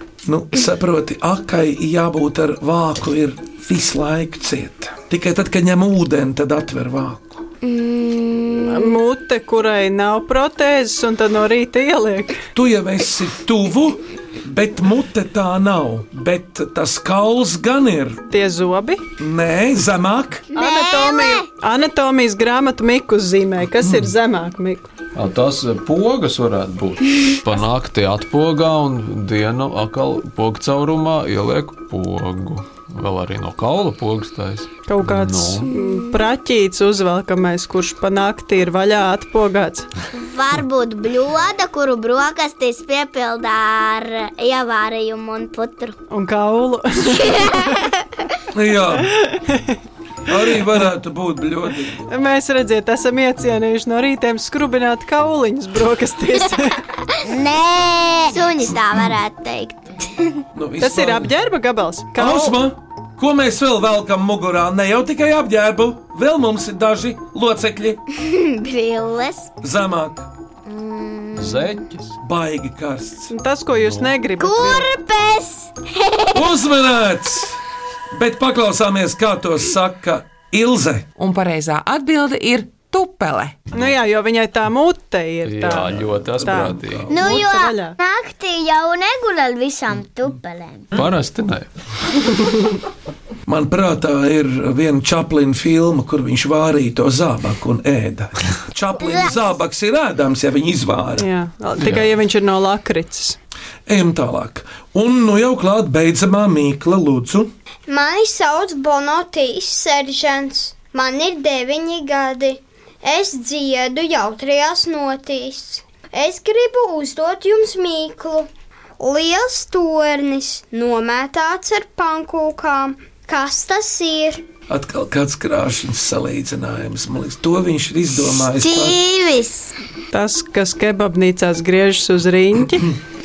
Nu, saproti, akai jābūt ar vāku ir visu laiku cieta. Tikai tad, kad ņem ūdeni, tad atver vāku. Mute, kurai nav protēzes, un tad no rīta ieliek. Tu jau esi tuvu, bet mute tā nav. Bet tas kauls gan ir. Tie zobi? Nē, zemāk. Anatomija. Anatomijas grāmatu Miku zīmē, kas ir zemāk Miku. A, Tas eh, pogas varētu būt. Panākti atpogā un dienu atkal pogu caurumā ieliek pogu. Vēl arī no kaula pogas taisa. Kaut kāds mm, praķīts uzvelkamais, kurš panākti ir vaļā atpogāts. varbūt bļoda, kuru brokastīs piepildā ar ievārījumu un putru. Un kaulu. Jā, arī varētu būt ļoti. Mēs redziet, esam iecienījuši no rītiem skrubināt kauliņus brokastīs. Nē, suņi tā varētu teikt. Nu, Tas ir apģērba gabals. Kausma, ko mēs vēl velkam mugurā? Ne jau tikai apģērbu, vēl mums ir daži locekļi Brilles. zemāk. Zeķis. Baigi karsts. Tas, ko jūs Nu. negribat. Kurpes! Uzmanīts! Bet paklausāmies, kā to saka Ilze. Un pareizā atbilde ir tupele. Nu jā, jo viņai tā mute ir. Tā. Jā, ļoti asprātīgi. Nu, Lūdzu, jo vaļā. naktī jau negulēju ar visām tupelēm. Parasti nē. Man prātā ir viena čaplina filma, kur viņš vārīja to zābaku un ēda. Čaplina zābaks ir ēdams, ja viņi izvāra. Jā, tikai ja viņš ir no lakrits. Ejam tālāk. Un nu jau klāt beidzamā mīkla, lūdzu. Mani sauc Bonotīs Seržants. Man ir deviņi gadi. Es dziedu jautrajās notīs. Es gribu uzdot jums mīklu. Liels tornis nomētāts ar pankūkām. Kas tas ir? Atkal kāds krāšņs salīdzinājums. Man liekas, to viņš ir izdomājis. pats. Stīvis! Tas, kas kebabnīcās griežas uz rīņķi,